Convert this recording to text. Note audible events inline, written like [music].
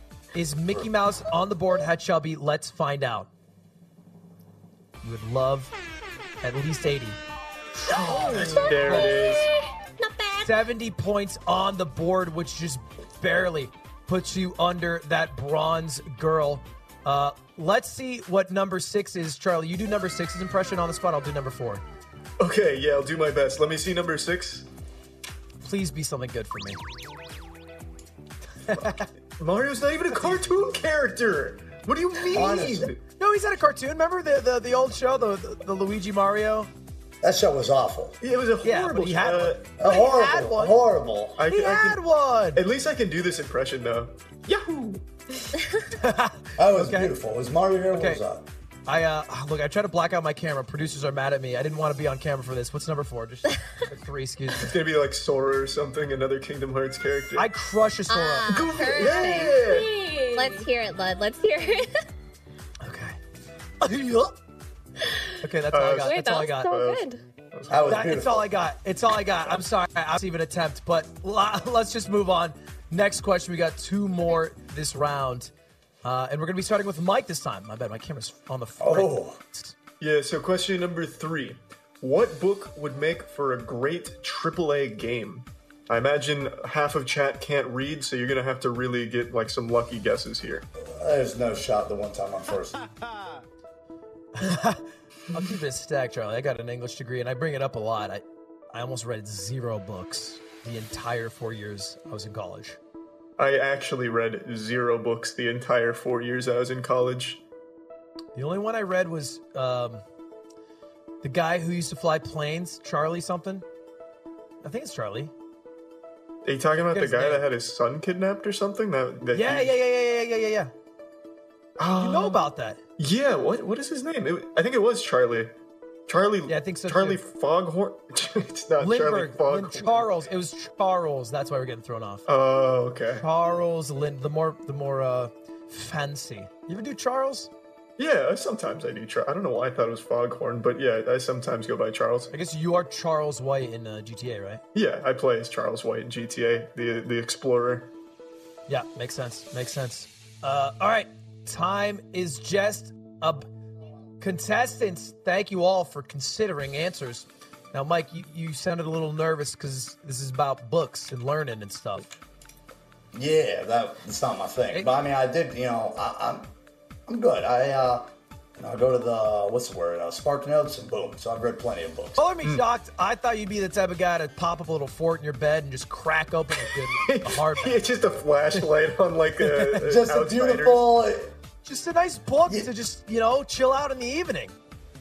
Is Mickey Mouse on the board, Hatchubby? Let's find out. You would love at least 80. There it is. Not bad. 70 points on the board, which just barely puts you under that bronze girl. Uh, let's see what number six is. Charlie, you do number six's impression on the spot. I'll do number four. Okay, yeah, I'll do my best. Let me see number six. Please be something good for me. Mario's not even a cartoon character. What do you mean? Honestly. No, he's at a cartoon. Remember the the, the old show, the, the the Luigi Mario? That show was awful. It was a horrible. Yeah, but he had uh, one. A horrible, had one. horrible. I, He can- I had can, one. At least I can do this impression though. Yahoo! That was Okay. beautiful. It was Mario Okay. was up. I uh look, I try to black out my camera. Producers are mad at me. I didn't want to be on camera for this. What's number four? Just or three, excuse me. It's gonna be like Sora or something, another Kingdom Hearts character. I crush a Sora. Ah, perfect. yeah. Let's hear it, Lud. Let's hear it. [laughs] Okay. Yup. [laughs] okay, that's all I Uh, got. Wait, That's all I that got. was so good. That was That- it's beautiful. all I got. It's all I got. I'm sorry. I was even attempt, [laughs] but la- let's just move on. Next question. We got two more this round. Uh, and we're going to be starting with Mike this time. My bad, my camera's on the front. Oh. Yeah, so question number three. What book would make for a great AAA game? I imagine half of chat can't read, so you're gonna have to really get like some lucky guesses here. There's no shot the one time I'm [laughs] first. I'll keep it a stack, Charlie. I got an English degree, and I bring it up a lot. I, I almost read zero books the entire four years I was in college. I actually read zero books the entire four years I was in college. The only one I read was um, the guy who used to fly planes, Charlie something. I think it's Charlie. Are you talking about the His guy name. that had his son kidnapped or something? That, that Yeah, he- Um, yeah, yeah, yeah, yeah, yeah, yeah, yeah. You know about that? Yeah, what what is his name? It, I think it was Charlie. Charlie. Yeah, I think so, Charlie too. Foghorn. [laughs] it's not Lindbergh, Uh, Charlie Lin- Foghorn. Charles. It was Charles. That's why we're getting thrown off. Oh, okay. Charles Lind. The more, the more uh, fancy. You ever do Charles? Yeah, I- sometimes I do. Char- I don't know why I thought it was Foghorn, but yeah, I sometimes go by Charles. I guess you are Charles White in uh, GTA, right? Yeah, I play as Charles White in GTA, the the explorer. [laughs] Yeah, makes sense. Makes sense. Uh, all right, time is just up. Contestants, thank you all for considering answers. Now, Mike, you, you sounded a little nervous because this is about books and learning and stuff. Yeah, that, that's not my Hey. thing. But I mean, I did, you know, I, I'm, I'm good. I, uh, you know, I go to the what's the word? Uh, Spark Notes and boom. So I've read plenty of books. Color me shocked. I thought you'd be the type of guy to pop up a little fort in your bed and just crack open a good [laughs] a Yeah, hardback. just a flashlight on like [laughs] a a Just a outsider. beautiful. Just a nice book Yeah. to just you know chill out in the evening.